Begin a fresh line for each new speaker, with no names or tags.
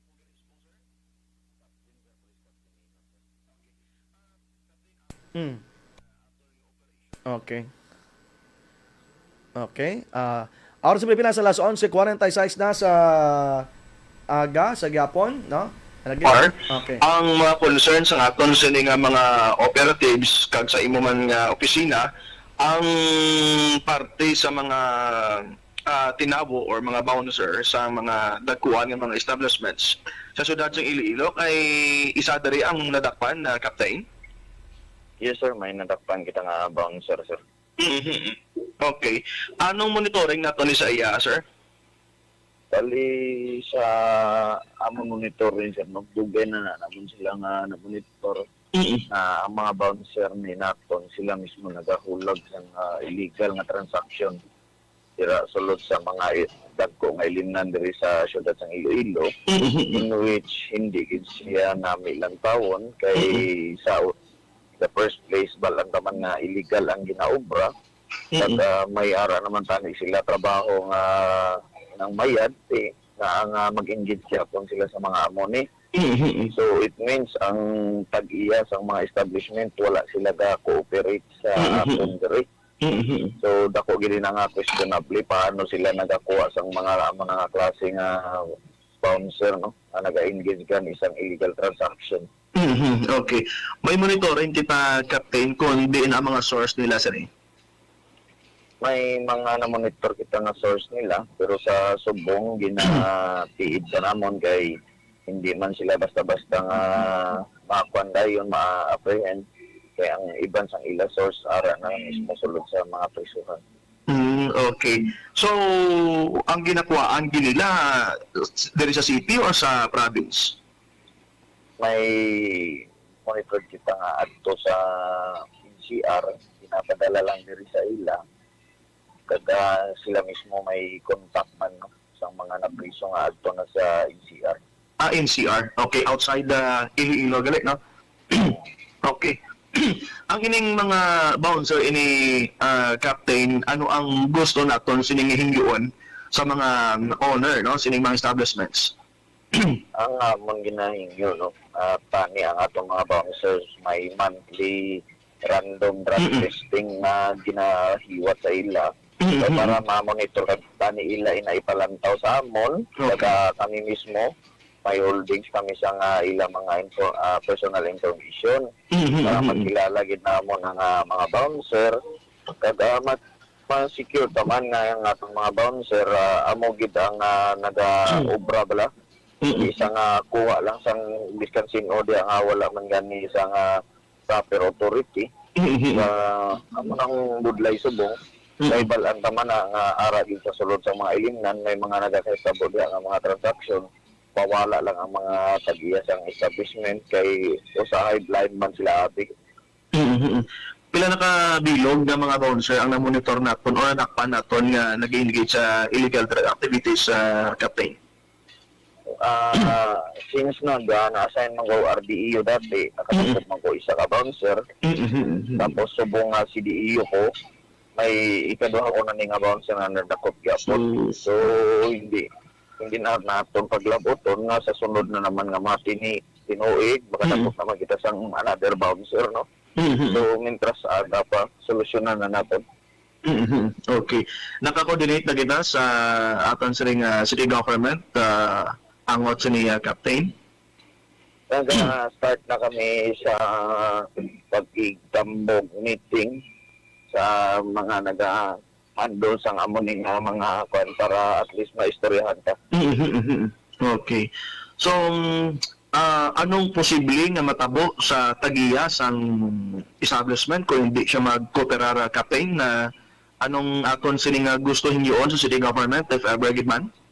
Hmm. Okay. Okay. Ah, uh, sa Pilipinas alas 11.46 na sa aga sa Gyapon, no? Lagi-
Or,
Okay.
ang mga concerns ng aton sa nga mga operatives kag sa imo man nga opisina ang parte sa mga ah, tinabo or mga bouncer sa mga dagkuan nga mga establishments sa syudad ng Iloilo kay isa diri ang nadakpan na captain.
Yes sir, may nadakpan kita nga bouncer sir.
Mhm. okay. Anong monitoring nato ni sa iya, sir?
Bali sa amon monitoring sir, nagdugay na na naman sila nga na-monitor na ang mga bouncer ni naton sila mismo nagahulag sa ah, illegal nga transaction sira sulod sa mga dagko nga ilinan diri sa syudad ng Iloilo in which hindi gid siya namilang tawon kay sa the first place balang taman nga illegal ang ginaobra. At ah, may ara naman tani sila trabaho nga ng mayad eh, na ang ah, mag-engage siya kung sila sa mga amoni. So it means ang tag-iya sa mga establishment wala sila ga cooperate sa
Mhm.
Diri. So dako gid na nga questionable paano sila nagakuha sa mga amo nga klase nga bouncer no nga naga-engage kan isang illegal transaction.
Mhm, Okay. May monitoring kita, Captain, kung diin ang mga source nila, sir. eh.
may mga na-monitor kita nga source nila pero sa subong ginatiid sa namon kay hindi man sila basta-basta nga makuan dayon ma-apprehend kay ang iban sang ila source ara na mismo sulod sa mga prisuhan.
Mm, okay. So, ang ginakuhaan nila diri sa city or sa province?
May monitor kita nga adto sa NCR pinapadala lang diri sa ila kada sila mismo may contact man no, sa mga napriso nga adto na sa NCR.
Ah, NCR. Okay, outside the Iloilo, galit, no? okay. ang ining mga bouncer ini ah, captain ano ang gusto naton sining hinggion sa mga owner no? Sining mga establishments?
Ang amon ginahingyo no? Uh, tani ang atong mga bouncers may monthly random drug testing na ginahiwat sa ila. So para ma-monitor kag tani ila ina ipalantaw sa amon
Okay.
kami mismo may holdings kami sa nga ila mga info, ah, personal information. Para magkilala gid namon ang ah, mga bouncer. Kag uh, mag ma-secure taman nga ang atong mga bouncer ah, amo gid ang ah, naga-obra bala. Isang uh, kuha lang sang biskan sino di nga wala man gani isang uh, proper authority. Sa amo nang budlay subong. Kay balan taman na nga ara sa sulod sa mga ilimnan may mga nagakasabo diha nga mga transaction pawala lang ang mga tagiya sang establishment kay usahay blind man sila abi.
Pila nakabilog nga mga bouncer ang na-monitor naton o nakpan naton nga nag-engage sa illegal drug activities sa captain.
Ah, since no da na-assign man ko RDEO dati nakatapos man ko isa ka bouncer. Tapos subong nga si DEO ko, may ikaduha ko na nga bouncer na nadakot.
So,
So hindi hindi na naton paglaboton nga sa sunod na naman nga matini tinuig makadakot naman kita sang another bouncer no. So mintras aga pa solusyonan na naton.
okay. Naka-coordinate na kita sa aton sa ring ah, city government uh, angot sa niya captain.
Naga start na kami sa pagkigtambog meeting sa mga naga handle sang amuning nga mga kwan para at least maistoryahan ta.
okay. So, ah, anong posible nga matabo sa tagiya sang establishment kung hindi siya mag-cooperara captain na anong aton sini nga gusto hingion sa city government if ever gid man?